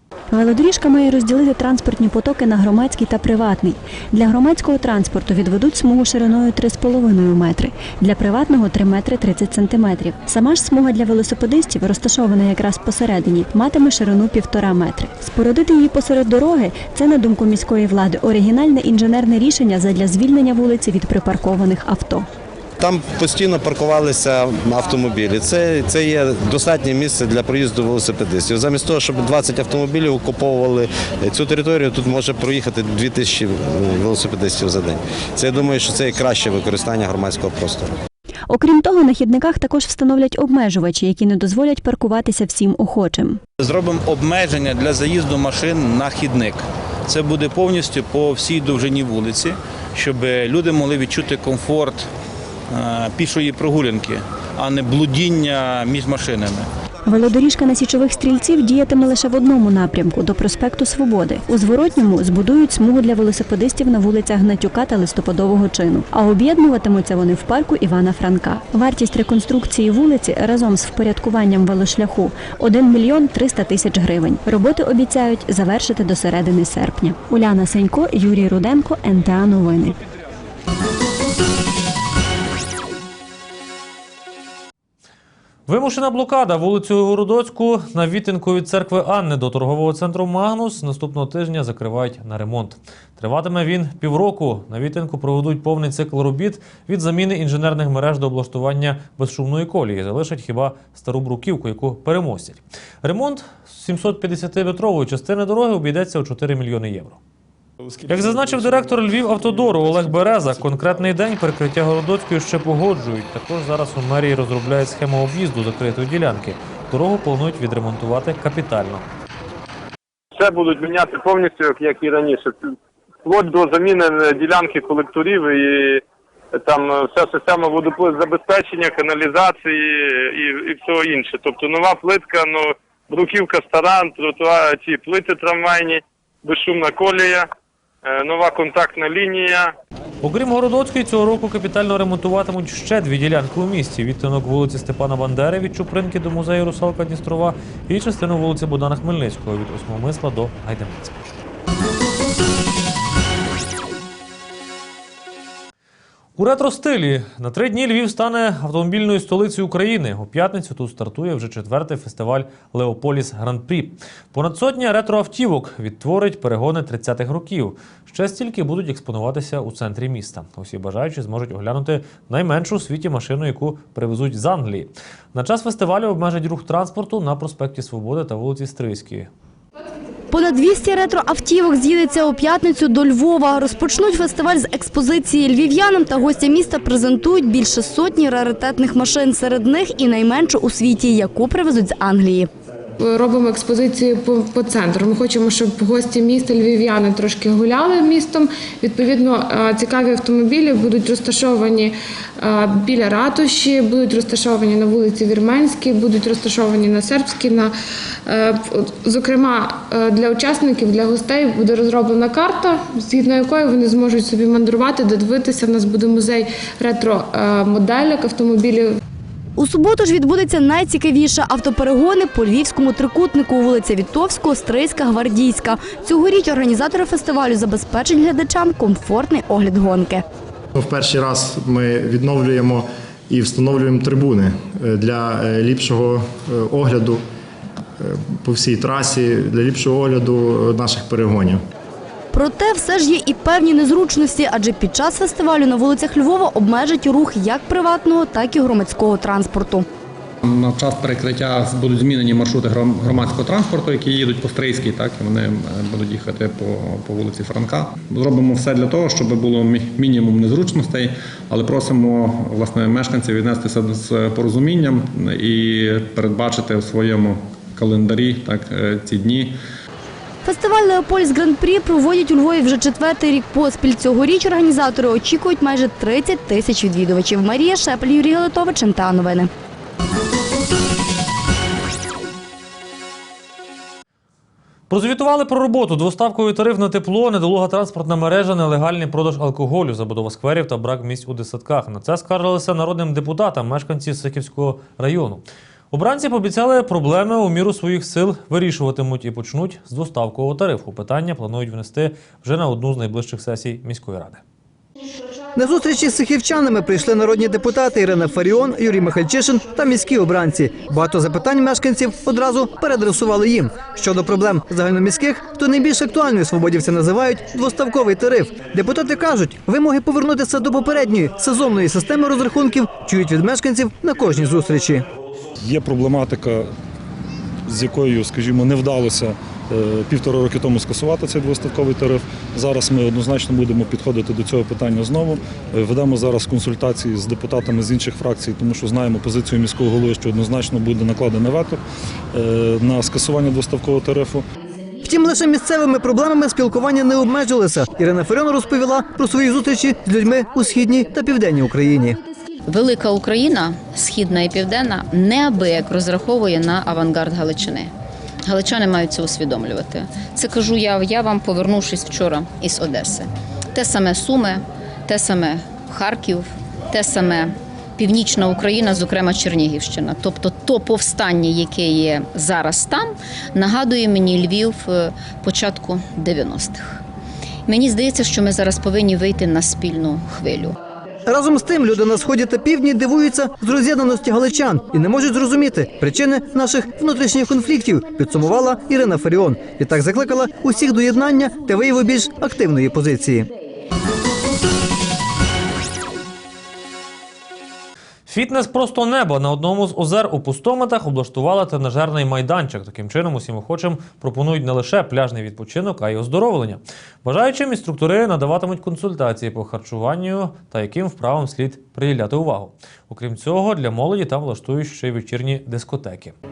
Велодоріжка має розділити транспортні потоки на громадський та приватний. Для громадського транспорту відведуть смугу шириною 3,5 метри, для приватного 3 метри 30 сантиметрів. Сама ж смуга для велосипедистів, розташована якраз посередині, матиме ширину 1,5 метри. Спорудити її посеред дороги це, на думку міської влади, оригінальне інженерне рішення задля звільнення вулиці від припаркованих авто. Там постійно паркувалися автомобілі. Це, це є достатнє місце для проїзду велосипедистів. Замість того, щоб 20 автомобілів окуповували цю територію, тут може проїхати 2000 велосипедистів за день. Це я думаю, що це є краще використання громадського простору. Окрім того, на хідниках також встановлять обмежувачі, які не дозволять паркуватися всім охочим. Зробимо обмеження для заїзду машин на хідник. Це буде повністю по всій довжині вулиці, щоб люди могли відчути комфорт е, пішої прогулянки, а не блудіння між машинами. Велодоріжка на січових стрільців діятиме лише в одному напрямку до проспекту Свободи. У зворотньому збудують смугу для велосипедистів на вулицях Гнатюка та листопадового чину. А об'єднуватимуться вони в парку Івана Франка. Вартість реконструкції вулиці разом з впорядкуванням велошляху 1 мільйон 300 тисяч гривень. Роботи обіцяють завершити до середини серпня. Уляна Сенько, Юрій Руденко, НТА Новини. Вимушена блокада вулицею Городоцьку на відтинку від церкви Анни до торгового центру Магнус наступного тижня закривають на ремонт. Триватиме він півроку. На відтинку проведуть повний цикл робіт від заміни інженерних мереж до облаштування безшумної колії. Залишать хіба стару бруківку, яку перемостять. Ремонт 750-метрової частини дороги обійдеться у 4 мільйони євро. Як зазначив директор Львів Автодору Олег Береза, конкретний день перекриття Городоцької ще погоджують. Також зараз у мерії розробляють схему об'їзду закритої ділянки. Дорогу планують відремонтувати капітально. Все будуть міняти повністю, як, і раніше. Вплоть до заміни е, ділянки колекторів і е, там е, вся система водозабезпечення, каналізації і, і всього інше. Тобто нова плитка, ну, бруківка стара, тротуар, ті плити трамвайні, безшумна колія, нова контактна лінія. Окрім Городоцької, цього року капітально ремонтуватимуть ще дві ділянки у місті: відтинок вулиці Степана Бандери від Чупринки до музею Русалка Дністрова і частину вулиці Богдана Хмельницького від Осмомисла до Гайдамацького. У ретро-стилі на три дні Львів стане автомобільною столицею України. У п'ятницю тут стартує вже четвертий фестиваль Леополіс Гран-прі. Понад сотня ретроавтівок відтворить перегони 30-х років. Ще стільки будуть експонуватися у центрі міста. Усі бажаючі зможуть оглянути найменшу у світі машину, яку привезуть з Англії. На час фестивалю обмежать рух транспорту на проспекті Свободи та вулиці Стрийській. Понад 200 ретроавтівок з'їдеться у п'ятницю до Львова. Розпочнуть фестиваль з експозиції львів'янам та гостя міста презентують більше сотні раритетних машин. Серед них і найменшу у світі, яку привезуть з Англії. Робимо експозицію по, по центру. Ми хочемо, щоб гості міста львів'яни трошки гуляли містом. Відповідно, е, цікаві автомобілі будуть розташовані е, біля ратуші, будуть розташовані на вулиці Вірменській, будуть розташовані на Сербській. На, е, зокрема, для учасників, для гостей буде розроблена карта, згідно якої вони зможуть собі мандрувати, додивитися. У нас буде музей ретро-моделек автомобілів. У суботу ж відбудеться найцікавіше автоперегони по львівському трикутнику вулиця Вітовського, Стрийська, Гвардійська. Цьогоріч організатори фестивалю забезпечать глядачам комфортний огляд гонки. В перший раз ми відновлюємо і встановлюємо трибуни е, для е, ліпшого е, огляду по всій трасі, для ліпшого огляду наших перегонів. Проте все ж є і певні незручності, адже під час фестивалю на вулицях Львова обмежать рух як приватного, так і громадського транспорту. На час перекриття будуть змінені маршрути гром- громадського транспорту, які їдуть по Стрийській, так і вони е, будуть їхати по, по вулиці Франка. Зробимо все для того, щоб було мінімум незручностей, але просимо власне мешканців віднестися з порозумінням і передбачити в своєму календарі так е, ці дні. Фестиваль Леопольс Гран-прі проводять у Львові вже четвертий рік поспіль. Цьогоріч організатори очікують майже 30 тисяч відвідувачів. Марія Шепель, Юрій Галитович, НТА Новини. Прозвітували про роботу двоставковий тариф на тепло, недолуга транспортна мережа, нелегальний продаж алкоголю, забудова скверів та брак місць у десятках. На це скаржилися народним депутатам мешканці Сихівського району. Обранці пообіцяли проблеми у міру своїх сил вирішуватимуть і почнуть з двоставкового тарифу. Питання планують внести вже на одну з найближчих сесій міської ради. На зустрічі з сихівчанами прийшли народні депутати Ірина Фаріон, Юрій Михальчишин та міські обранці. Багато запитань мешканців одразу переадресували їм. Щодо проблем загальноміських, то найбільш актуальною свободівці називають двоставковий тариф. Депутати кажуть, вимоги повернутися до попередньої сезонної системи розрахунків чують від мешканців на кожній зустрічі. Є проблематика, з якою, скажімо, не вдалося е, півтора роки тому скасувати цей двоставковий тариф. Зараз ми однозначно будемо підходити до цього питання знову. Е, Ведемо зараз консультації з депутатами з інших фракцій, тому що знаємо позицію міського голови, що однозначно буде накладене вето е, на скасування двоставкового тарифу. Втім, лише місцевими проблемами спілкування не обмежилися. Ірина Фаріон розповіла про свої зустрічі з людьми у східній та південній Україні. Велика Україна, східна і південна, неабияк розраховує на авангард Галичини. Галичани мають це усвідомлювати. Це кажу я, я вам, повернувшись вчора із Одеси. Те саме Суми, те саме Харків, те саме Північна Україна, зокрема Чернігівщина. Тобто то повстання, яке є зараз там, нагадує мені Львів е, початку 90-х. Мені здається, що ми зараз повинні вийти на спільну хвилю. Разом з тим люди на сході та півдні дивуються з роз'єднаності галичан і не можуть зрозуміти причини наших внутрішніх конфліктів. Підсумувала Ірина Фаріон. Так закликала усіх до єднання та вияву більш активної позиції. Фітнес просто небо на одному з озер у пустометах облаштували тренажерний майданчик. Таким чином, усім охочим пропонують не лише пляжний відпочинок, а й оздоровлення. Бажаючим інструктори надаватимуть консультації по харчуванню та яким вправам слід приділяти увагу. Окрім цього, для молоді там влаштують ще й вечірні дискотеки.